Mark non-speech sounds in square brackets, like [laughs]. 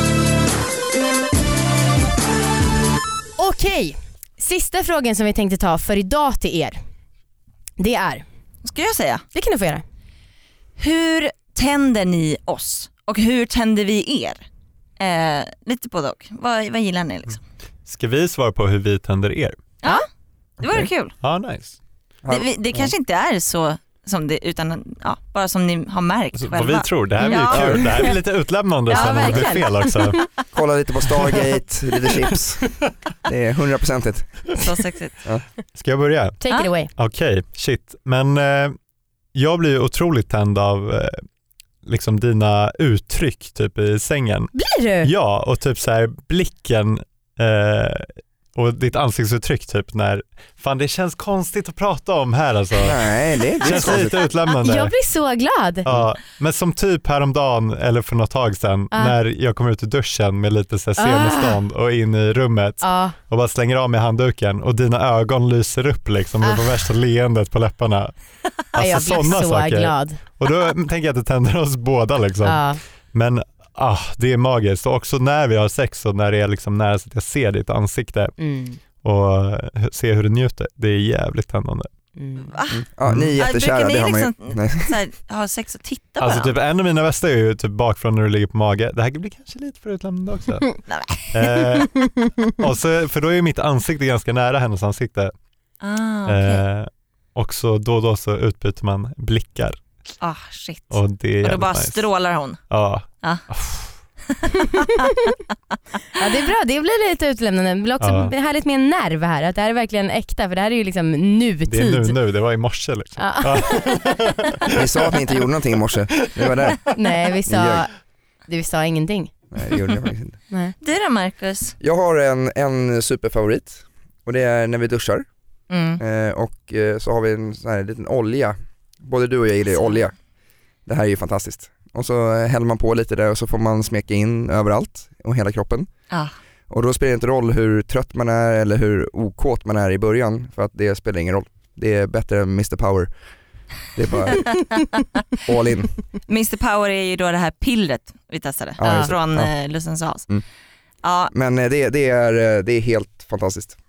[laughs] Okej, sista frågan som vi tänkte ta för idag till er. Det är, Ska jag säga. det kan du få göra. Hur tänder ni oss? Och hur tänder vi er? Eh, lite både och. Vad, vad gillar ni liksom? Ska vi svara på hur vi tänder er? Det vore Okej. kul. Ja, nice. Det, vi- det kanske inte är så som det utan ja, bara som ni har märkt Alltså, vad vi själva. tror, det här blir Ja. kul. Det här blir lite utlämnande Ja, sen om det blir verkligen. fel också. Kolla lite på Stargate, lite chips. Det är hundraprocentigt. Så sexigt. Ska jag börja? Take Ja. it away. Okej, shit. Men eh, jag blir ju otroligt tänd av eh, liksom dina uttryck typ i sängen. Blir du? Ja, och typ så här blicken eh, och ditt ansiktsuttryck typ när, fan det känns konstigt att prata om här alltså. Nej, det är Det inte så känns konstigt. lite utlämnande. Jag blir så glad. [laughs] Ja, men som typ häromdagen eller för något tag sedan Ah. när jag kom ut ur duschen med lite så här semistånd och in i rummet Ja. och bara slänger av mig handduken och dina ögon lyser upp liksom och du får värsta leendet [laughs] på läpparna. Alltså Ah. jag blev sådana så saker. glad. Och då tänker jag att det tänder oss båda liksom. Ja. Men ah, det är magiskt och också när vi har sex och när det är liksom nära så att jag ser ditt ansikte Mm. och eh, ser hur du njuter. Det är jävligt tändande. Mm. Va? Ja, ni är Ja, jättekära, Alltså, brukar ni det har man ju. liksom- Nej. Så här, ha sex och titta på Alltså varandra. typ en av mina bästa är ju typ bakifrån när du ligger på mage. Det här blir kanske lite för utlämnande också. eh, och så, för då är ju mitt ansikte ganska nära hennes ansikte. Ah, okej. eh, och så då och då så utbyter man blickar ah shit. Och, och det är då jävligt bara nice. strålar hon. Ja. Ja. Uff. Ja det är bra, det blir lite utlämnande. Det blir också Ja. härligt med en nerv här, att det här är verkligen äkta för det här är ju liksom nutid. Det är nu nu, det var i [laughs] morse liksom. [laughs] Ja. Ja. Ni sa att ni inte gjorde någonting i morse. Det [laughs] var där. [laughs] Nej vi Ni sa, ljög. vi sa ingenting. Nej, det gjorde ni faktiskt inte. Nej. Du då Marcus? Jag har en, en superfavorit och det är när vi duschar Mm. eh, och eh, så har vi en sån här liten olja. Både du och jag gillar ju olja. Det här är ju fantastiskt. Och så eh, häller man på lite där och så får man smeka in överallt och hela kroppen. Ah. Och då spelar det inte roll hur trött man är eller hur okåt man är i början för att det spelar ingen roll. Det är bättre än Mr Power. Det [laughs] är bara all in. Mr Power är ju då det här pillret vi testade Ja, just det. från Ja. ja. Lussens och Haas. Mm. Ja, Men eh, det, det, är, eh, det är helt fantastiskt.